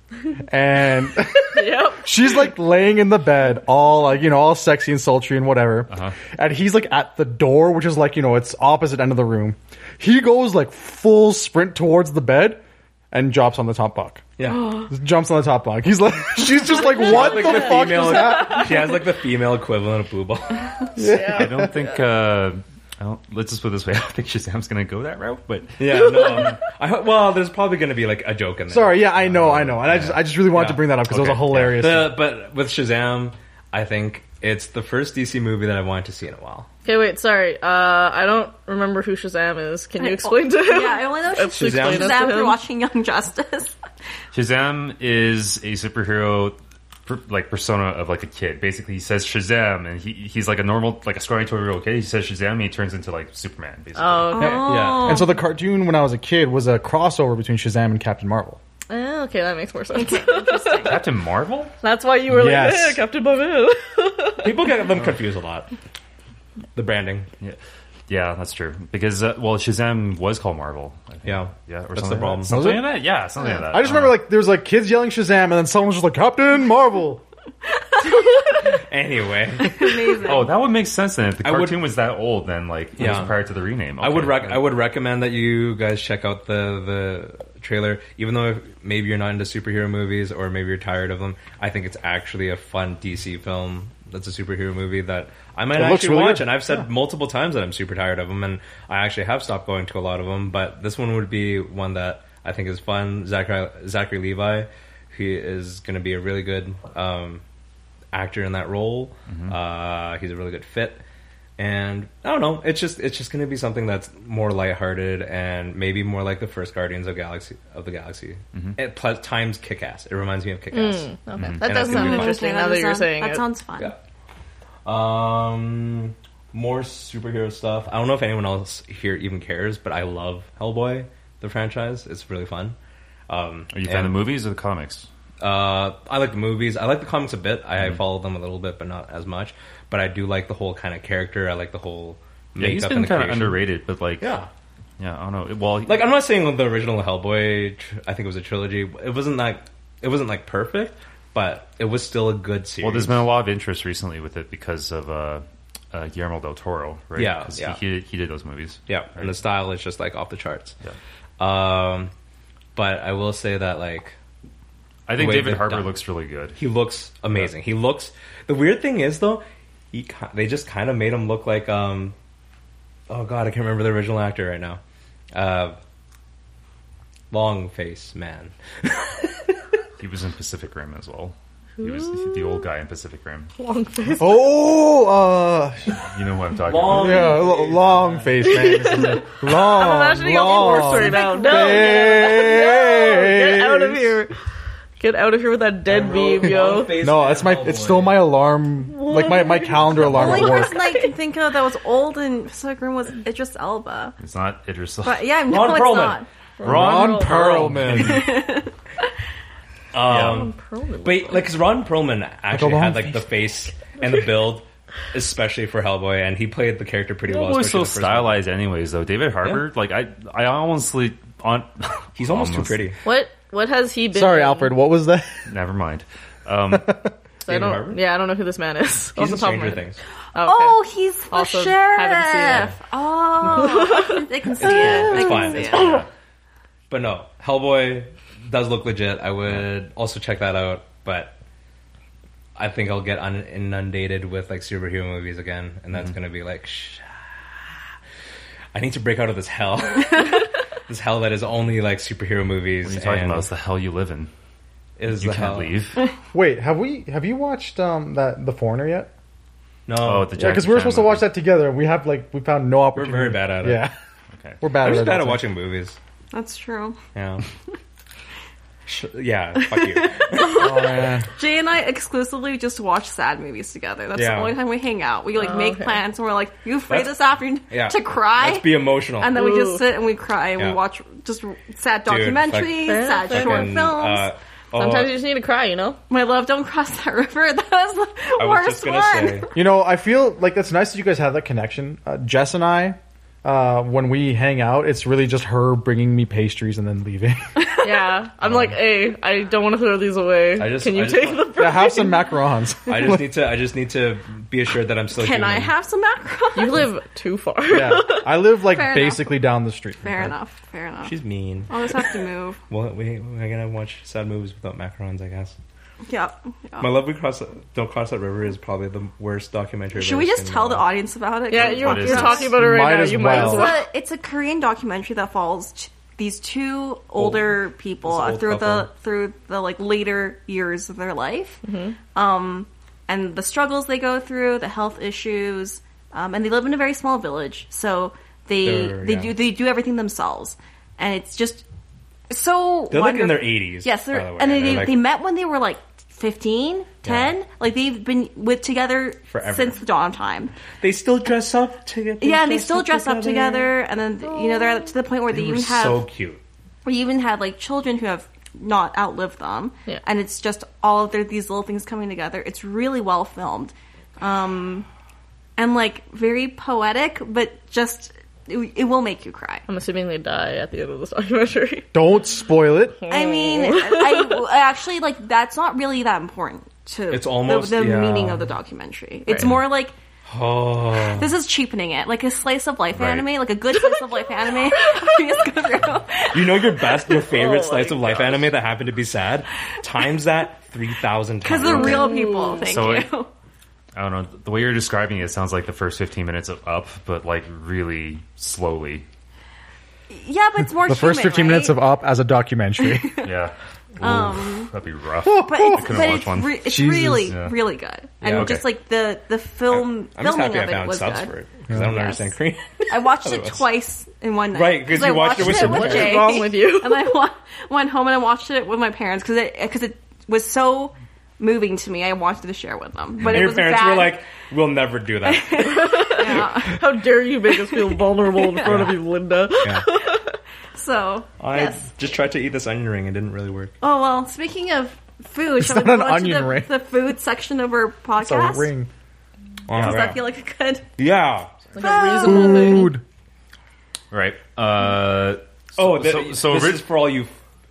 and yep. she's like laying in the bed, all like you know all sexy and sultry and whatever, and he's like at the door, which is like you know it's opposite end of the room. He goes like full sprint towards the bed and drops on the top bunk. Oh. yeah. Just Jumps on the top bunk. He's like, she's just like, what Like the, the fuck female- is that? she has like the female equivalent of blue ball. I don't think. Uh, I don't, let's just put it this way. I don't think Shazam's going to go that route, but Yeah, no. I, ho- well, there's probably going to be like a joke in there. Sorry, yeah, I know, I know, and I just, I just really wanted to bring that up because it was a hilarious. The- but with Shazam, I think it's the first DC movie that I wanted to see in a while. Okay, wait, sorry. Uh, I don't remember who Shazam is. Can you explain to him? Yeah, I only know Actually Shazam. explain that Shazam to for him. watching Young Justice. Shazam is a superhero per, like persona of like a kid. Basically, he says Shazam, and he he's like a normal like a scrawny twelve year old kid. He says Shazam, and he turns into like Superman. Basically, Oh, okay. Yeah. And so the cartoon when I was a kid was a crossover between Shazam and Captain Marvel. Ah, okay, that makes more sense. Captain Marvel. That's why you were Yes. like, eh, Captain Marvel. People get them confused a lot. The branding. Yeah, yeah, that's true. Because uh, well, Shazam was called Marvel. I think. Yeah. yeah, or That's something the problem. Like that. Was Something it? like that. Yeah, something like that. I just remember like there was like kids yelling Shazam, and then someone was just like Captain Marvel. Anyway, Amazing. Oh, that would make sense then. If the I would- cartoon was that old, then like it Yeah. was prior to the rename. I would Okay. rec- I would recommend that you guys check out the the trailer, even though maybe you're not into superhero movies or maybe you're tired of them. I think it's actually a fun DC film. That's a superhero movie that I might It looks actually really watch, good. and I've said multiple times that I'm super tired of them, and I actually have stopped going to a lot of them. But this one would be one that I think is fun. Zachary Zachary Levi, he is going to be a really good um, actor in that role. Uh, he's a really good fit, and I don't know. It's just it's just going to be something that's more lighthearted and maybe more like the first Guardians of Galaxy of the Galaxy. It plus times kick ass. It reminds me of kick ass. Okay, that that's does gonna sound be fun. interesting Okay, now that does you're sound- saying that it. sounds fun. Yeah. Um, more superhero stuff. I don't know if anyone else here even cares, but I love Hellboy, the franchise. It's really fun. Um, Are you a fan of the and, movies or the comics? Uh, I like the movies. I like the comics a bit. I Mm-hmm. follow them a little bit, but not as much. But I do like the whole kind of character. I like the whole Yeah, makeup he's and been the kind of creation. underrated, but like, Yeah. yeah, I don't know. Well, Like I'm not saying the original Hellboy. tr- I think it was a trilogy. It wasn't like it wasn't like perfect, but it was still a good series. well, there's been a lot of interest recently with it because of uh, uh, Guillermo del Toro, right? Yeah, 'Cause yeah. He, he he did those movies. Yeah, right? and the style is just like off the charts. Yeah. Um, but I will say that like I think way David they've Harbour done- looks really good. he looks amazing. He looks. The weird thing is though, he ki- they just kind of made him look like um, oh god, I can't remember the original actor right now. Uh, long face man. He was in Pacific Rim as well. He was the old guy in Pacific Rim. Long face. Oh, uh, You know who I'm talking Long- about. yeah, l- long face man. This is a Long, Oh, I'm imagining a long horse right now. No, face. get out of here. Get out of here with that dead beam, yo. No, it's my, it's still my alarm, like my, my calendar alarm The at only work. person I can think of that was old in Pacific Rim was Idris Elba. It's not Idris. But yeah, no, Ron it's Perlman. not. Ron Perlman. Um, Perlman. But like, because Ron Perlman actually long had like the face and the build, especially for Hellboy, and he played the character pretty well. Hellboy's so especially the first one. stylized, anyways. Though David Harbour, like I, I honestly on. He's almost, too pretty. what what has he been? Sorry, in? Alfred, what was that? Never mind. Um, I David don't. Harbour? Yeah, I don't know who this man He's is. off in the top of my Stranger head. Things. Oh, Oh, okay. he's the Also, sheriff. haven't seen it. Oh, I can see it. I It's can fine. see It's it. fine. But no, Hellboy does look legit. I would also check that out, but I think I'll get un- inundated with like superhero movies again, and Mm-hmm. that's gonna be like, Shh. I need to break out of this hell, this hell that is only like superhero movies. What are you talking and about? It's the hell you live in. Is You the can't hell. leave. Wait, have we have you watched um that The Foreigner yet? No, Oh, the Yeah, because we were supposed to watch that together. We have like we found no we're opportunity. very bad at it. Yeah, Okay. we're bad. I'm at just it. bad at watching movies. That's true. Yeah. Sh- yeah, fuck you. Oh, man. Jay and I exclusively just watch sad movies together. That's Yeah. the only time we hang out. We like Oh, make okay. plans and we're like, "You free Let's- this afternoon Yeah. to cry?" Let's be emotional. and then we Ooh. just sit and we cry and Yeah. we watch just sad Dude, documentaries, fuck- sad fucking, short Fucking, films. uh, oh, Sometimes you just need to cry, you know? My love, don't cross that river. That was the I was worst just gonna one. say. You know, I feel like it's nice that you guys have that connection. Uh, Jess and I, uh, when we hang out, it's really just her bringing me pastries and then leaving. Yeah. I'm like, hey, I don't want to throw these away. Oh. I just- Can you I just take want- the yeah, have some macarons. I just need to. I just need to be assured that I'm still. Can human. I have some macarons? You live too far. yeah, I live like Fair enough. basically down the street. Fair enough. Fair enough. She's mean. I'll just have to move. Well, we we're gonna watch sad movies without macarons, I guess. Yeah. yeah. My love, we cross don't cross that river is probably the worst documentary. I've Should we ever just seen. tell the audience about it? Yeah, you're, What is you're this? talking about it right Might now. as You might as well. well. It's a, it's a Korean documentary that follows t- these two older people this uh, old through the couple. through the like later years of their life, um, and the struggles they go through, the health issues, um, and they live in a very small village, so they They're- they yeah. do they do everything themselves, and it's just so They're like in their wonderful. 80s. Yes, by they're, the way. and they, They're, they, like, they met when they were like 15, 10. Yeah. Like they've been with together Forever. since the dawn of time. they still dress up together. Yeah, and they still dress up together, and then you know they're to the point where they, They were even have so cute. where you even have like children who have not outlived them, Yeah. and it's just all of their, these little things coming together. It's really well filmed, um, and like very poetic, but just it, it will make you cry. I'm assuming they die at the end of this documentary. Don't spoil it. I mean, I, I actually like that's not really that important to It's almost- the, the yeah. meaning of the documentary. It's Right. more like Oh, this is cheapening it, like a slice of life Right. anime, like a good slice of life anime. We just go through. you know your best, your favorite Oh slice my of life gosh. anime that happened to be sad. Times that three thousand Because times. they're real people. Thank So you. it- I don't know. The way you're describing it sounds like the first 15 minutes of Up, but like really slowly. yeah, but it's more The first 15 minutes of Up as a documentary. Yeah. Ooh, that'd be rough. But "Oh, it's, couldn't but watch it's, one. re- it's Jesus. really, Yeah. really good. And okay. just like the the film I'm just filming happy of it I found was subs good. for it because I don't Yes. understand Korean. I watched it Otherwise. twice in one night. Right, 'cause I you watched it with your with parents. Jay. What's wrong with you? and I wa- went home and I watched it with my parents because it because it was so moving to me. I wanted to share with them, but and it your was parents bad. were like, "We'll never do that." Yeah. How dare you make us feel vulnerable in front of you, Linda? Yeah. so I yes. just tried to eat this onion ring and didn't really work. Oh well, speaking of food, shall we not go an on to onion the, ring. the food section of our it's a podcast? ring. yeah. Does that feel like a good? yeah. Like a reasonable thing. Food. Right. Uh, Oh, so- so, so this orig- is for all you